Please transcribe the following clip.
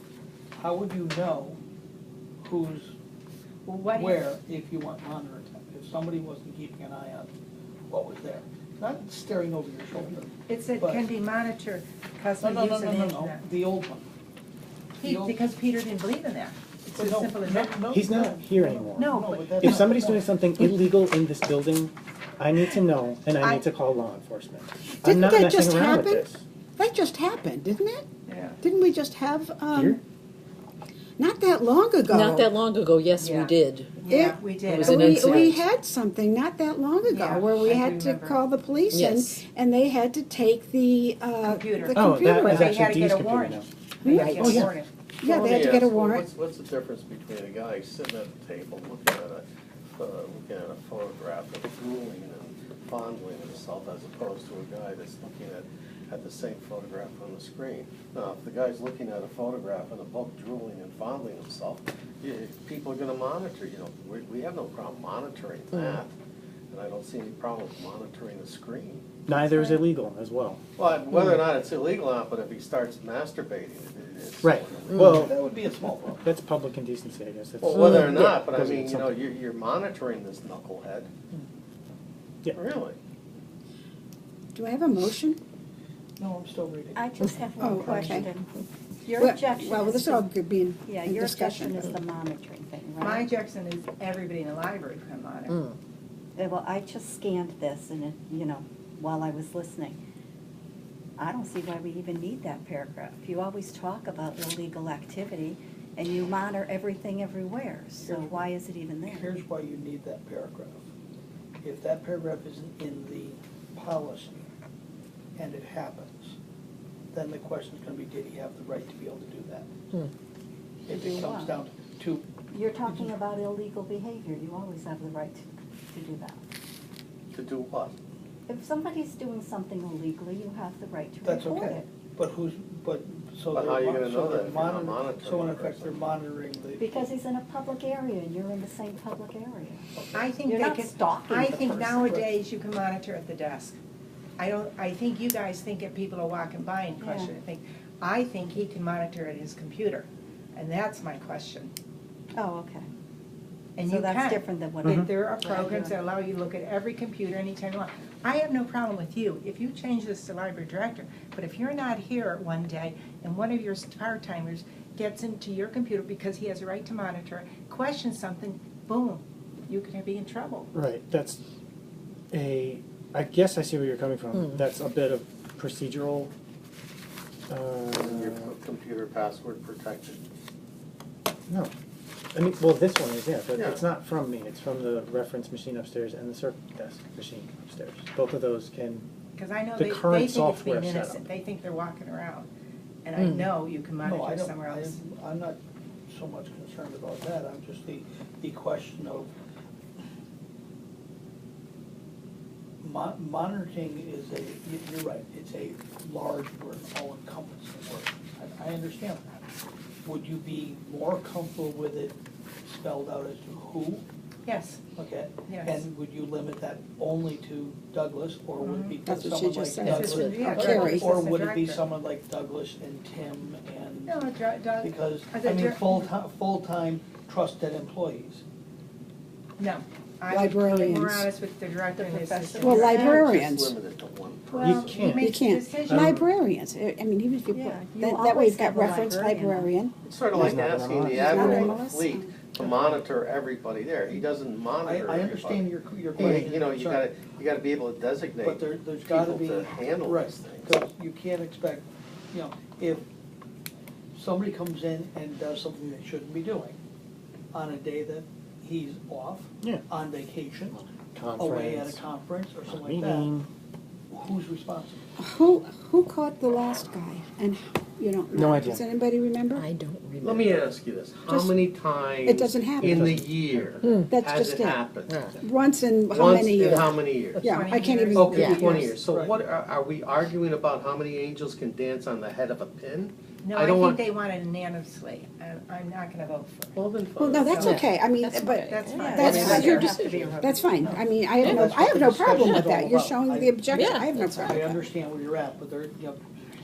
How would you know who's Well, what do you- where if you weren't monitoring it? If somebody wasn't keeping an eye on what was there? Not staring over your shoulder. It said but- can be monitored because No, we no, no, use no, an no, no, internet. the old one. He, because Peter didn't believe in that. It's as simple as that. No, He's not no, here no, anymore. No, no, but- but that's If not- somebody's no. doing something illegal in this building, I need to know, and I I- need to call law enforcement. I'm Didn't not that messing just around with happen? this. That just happened, didn't it? Yeah. Didn't we just have, Here? Oh, um, not that long ago? Not that long ago, yes, we Yeah. did. Yeah, we did. It was I an We, believe- incident. we had something not that long Yeah, ago where we I had do to remember. call the police in Yes. and they had to take the, uh, Computer. the Oh, that was computer They away. had to actually get Dee's a computer warrant. now. They had to get Oh, a yeah. warrant. Yeah, they had to get a Yes, well, warrant. what's- What's the difference between a guy sitting at the table, looking at a, pho- looking at a photograph and drooling and fondling himself as opposed to a guy that's looking at, at the same photograph on the screen? Now, if the guy's looking at a photograph and the book drooling and fondling himself, y- people are gonna monitor, you know, we, we have no problem monitoring Hmm. that. And I don't see any problem with monitoring the screen. Neither is illegal as well. Well, Hmm. whether or not it's illegal or not, but if he starts masturbating, it is. Right, well, That would be a small problem. that's public indecency, I guess. That's- Well, whether or Yeah, not, but I because mean, it's you know, something. you're, you're monitoring this knucklehead. Yeah. Really? Do I have a motion? No, I'm still reading. I just have Oh, one okay. question. Your Well- objection Well, is this the- all could be in Yeah, in your objection discussion. is the monitoring thing, My right? objection is everybody in the library can monitor. Mm. Uh, Well, I just scanned this and, it- you know, while I was listening. I don't see why we even need that paragraph. You always talk about illegal activity and you monitor everything everywhere, so Here's- why is it even there? Here's why you need that paragraph. If that paragraph isn't in the policy and it happens, then the question's gonna be, did he have the right to be able to do that? If To it do comes what? down to, You're talking about illegal behavior, you always have the right to, to do that. To do what? If somebody's doing something illegally, you have the right to that's report okay, it. but who's, but, so But they're. how you mon- gonna so know that they're if you're monitor- not So monitoring in the effect, they're person? monitoring the. Because he's in a public area and you're in the same public area. I think You're they not can, stalking I the think person. nowadays you can monitor at the desk. I don't, I think you guys think if people are walking by and Yeah. question and think, I think he can monitor at his computer. And that's my question. Oh, okay. And So you that's can. different than what. There- Mm-hmm. I- There are what I programs do. that allow you to look at every computer anytime you want. I have no problem with you, if you change this to library director, but if you're not here one day and one of your part-timers gets into your computer because he has a right to monitor, it, questions something, boom, you could be in trouble. Right, that's a, I guess I see where you're coming from. Hmm. Mm. That's a bit of procedural, Your uh, computer password protected? No. I mean, well, this one is, yeah, but Yeah. it's not from me. It's from the reference machine upstairs and the circ desk machine upstairs. Both of those can, Because I know The they, current they think it's software being innocent, setup. they think they're walking around. And I Mm. know you can No, I monitor don't- somewhere I- else. I'm not so much concerned about that, I'm just the, the question of mon- monitoring is a, you- you're right, it's a large word, all encompassing word. I, I understand that. Would you be more comfortable with it spelled out as to who? Yes, Okay. Yes. And would you limit that only to Douglas, or would it be Mm-hmm. That's what she someone like just said. Douglas? That's what- yeah, or- Carrie. Or would it be Director. someone like Douglas and Tim and? no, it dri- does- Because, I I said mean, dir- full-time, full-time trusted employees. no. I would be More Librarians. honest with the director and the assistant. Well, director. It's librarians, limited to one Well, person. You he can't. you makes the can't, Um, decision. librarians, I I mean, even if you Yeah, put, that, you that way always you've got have a reference librarian. librarian. It's sort of He's like not on the asking list. the He's not on admiral the of the list. fleet to monitor everybody there. He doesn't I, monitor I understand everybody. your, your He- question. You know, you sorry. gotta, you gotta be able to designate But there, people there's gotta be. to handle right, these things. 'cause you can't expect, you know, if somebody comes in and does something they shouldn't be doing on a day that he's off, yeah, on vacation, away at a conference conference, or something like that, meeting. who's responsible? Who, who caught the last guy and, you know? No idea. Does anybody remember? I don't remember. Let me ask you this, how Just- many times? It doesn't happen. In the Doesn't- year That's has just it it. happened? Yeah. Once in how Once many in years? how many years? Yeah, I 20 can't years. even. Okay, Yeah. twenty years. So Right. what, are, are we arguing about how many angels can dance on the head of a pin? No, I I don't think want- they want it unanimously, and I'm not gonna vote for it. Well, then Well, no, that's Yeah. okay, I mean, That's but, okay. That's fine. That's I mean, fine. there Your has to be a that's vote. fine, I mean, I have Yeah, no, that's I what have the no problem discussion's with that, all you're about. I- showing the objection, Yeah, I have no that's problem I with that. understand where you're at, but there, you know,